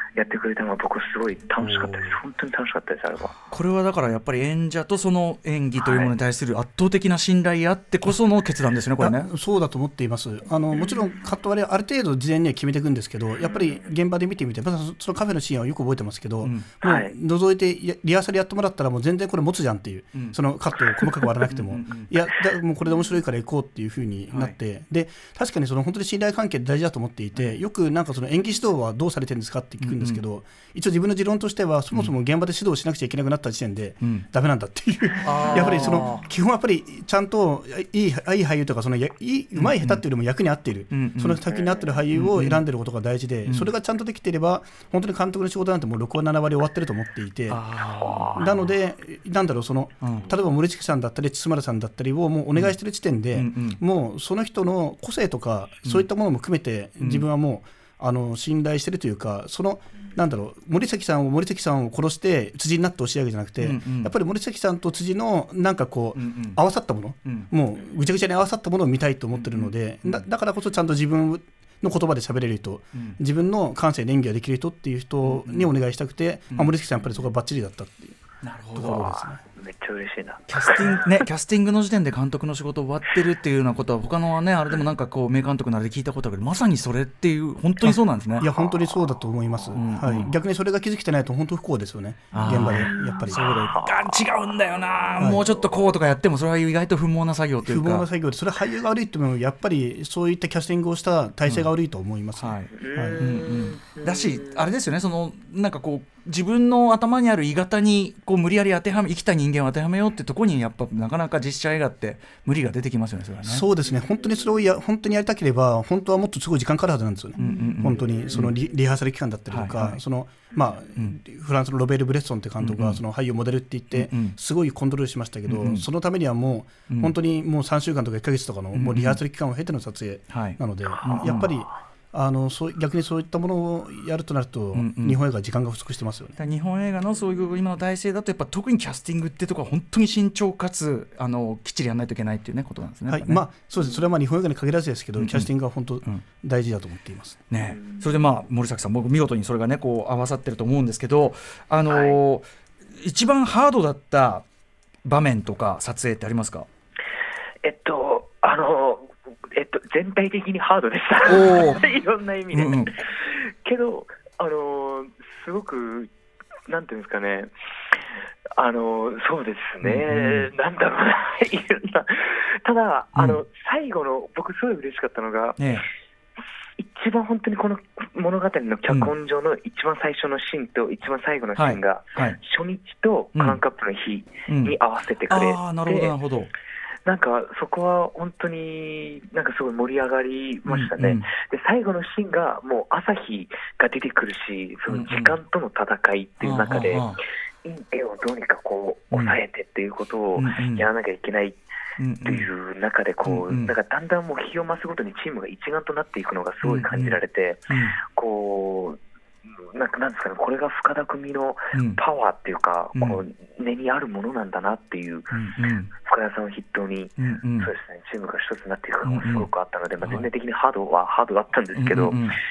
やってくれたのは、僕、すごい楽しかったです、本当に楽しかったです、あれは。これはだからやっぱり演者とその演技というものに対する圧倒的な信頼あってこその決断ですね、これね。そうだと思っています。あのもちろんカット割りある程度事前には決めていくんですけど、やっぱり現場で見てみて、まずそのカフェのシーンはよく覚えてますけど、うん、もう覗いてリハーサルやってもらったら、もう全然これ持つじゃんっていう、うん、そのカットを細かく割らなくても、いや、もうこれで面白いから行こうっていうふうになって、はい、で確かにその本当に信頼関係大事だと思っていて、よくなんかその演技指導はどうされてるんですかって聞くんですけど、うんうん、一応自分の持論としては、そもそも現場で指導しなくちゃいけなくなった時点で、だめなんだっていう、やっぱりその基本やっぱりちゃんといいいい俳優とか、そのやいいうまい下手っていうよりも役に合っている、その先に合ってる俳優を選んでることが大事で、それがちゃんとできていれば、本当に監督の仕事なんてもう6割、7割終わってると思っていて、なので、なんだろう、その例えば森近さんだったり、津村さんだったりをもうお願いしてる時点で、もうその人の個性とか、そういったものも含めて、自分はもう、あの信頼してるというか、そのなんだろう森崎さんを森崎さんを殺して辻になってほしいわけじゃなくて、うんうん、やっぱり森崎さんと辻のなんかこう、うんうん、合わさったもの、うん、もうぐちゃぐちゃに合わさったものを見たいと思ってるので、うんうん、だからこそちゃんと自分の言葉で喋れる人、うん、自分の感性で演技ができる人っていう人にお願いしたくて、うん、まあ、森崎さんやっぱりそこがばっちりだったっていう。ところですね。めっちゃ嬉しいな。キャスティングねキャスティングの時点で監督の仕事終わってるっていうようなことは 他のねあれでもなんかこう名監督ならで聞いたことあるけどまさにそれっていう本当にそうなんですね。いや本当にそうだと思います、うんはい、逆にそれが気づけてないと本当不幸ですよね。現場でやっぱり。そうだ違うんだよな、はい、もうちょっとこうとかやってもそれは意外と不毛な作業というか。不毛な作業でそれは俳優が悪いってもやっぱりそういったキャスティングをした体制が悪いと思います、はい。はいうんうん、だしあれですよね。そのなんかこう自分の頭にある鋳型にこう無理やり当てはめ生きた人間を当てはめようってとこにやっぱなかなか実写映画って無理が出てきますよねそれはね。そうですね。本当にそれをや本当にやりたければ本当はもっとすごい時間かかるはずなんですよね、うんうんうん、本当にそのリリハーサル期間だったりとか、はいはい、そのまあ、うん、フランスのロベール・ブレッソンって監督がその俳優モデルって言ってすごいコントロールしましたけど、うんうん、そのためにはもう本当にもう3週間とか1か月とかのもうリハーサル期間を経ての撮影なので、やっぱり。あのそう逆にそういったものをやるとなると、うんうん、日本映画日本が不足してますよね。日本映画のそういう今の体制だとやっぱ特にキャスティングっていうところは本当に慎重かつあのきっちりやらないといけないっていうねことなんですね。はい、ね、まあそうです。それはまあ日本映画に限らずですけど、うんうん、キャスティングは本当大事だと思っています。ね、それでまあ森崎さん僕見事にそれがねこう合わさってると思うんですけどあのーはい、一番ハードだった場面とか撮影ってありますか？えっとあのえっと、全体的にハードでした、いろんな意味で。うんうん、けど、あのすごく、なんていうんですかね、あのそうですね、うんうん、なんだろうな、いろんな、ただ、あの、うん、最後の、僕、すごい嬉しかったのが、ね、一番本当にこの物語の脚本上の一番最初のシーンと一番最後のシーンが、初日とカンカップの日に合わせてくれて、なるほどなるほどなんかそこは本当になんかすごい盛り上がりましたね、うんうん、で最後のシーンがもう朝日が出てくるし、その時間との戦いっていう中で、絵をどうにかこう抑えてっていうことをやらなきゃいけない。っていう中でこう、なんかだんだんもう日を増すごとにチームが一丸となっていくのがすごい感じられて、こうなんかなんですかね、これが深田組のパワーっていうか、うん、こう根にあるものなんだなっていう、うん深田さんを筆頭に、うんうん、そうですね、チームが一つになっていくのもすごくあったので、まあ、全体的にハードはハードだったんですけど、うんうん。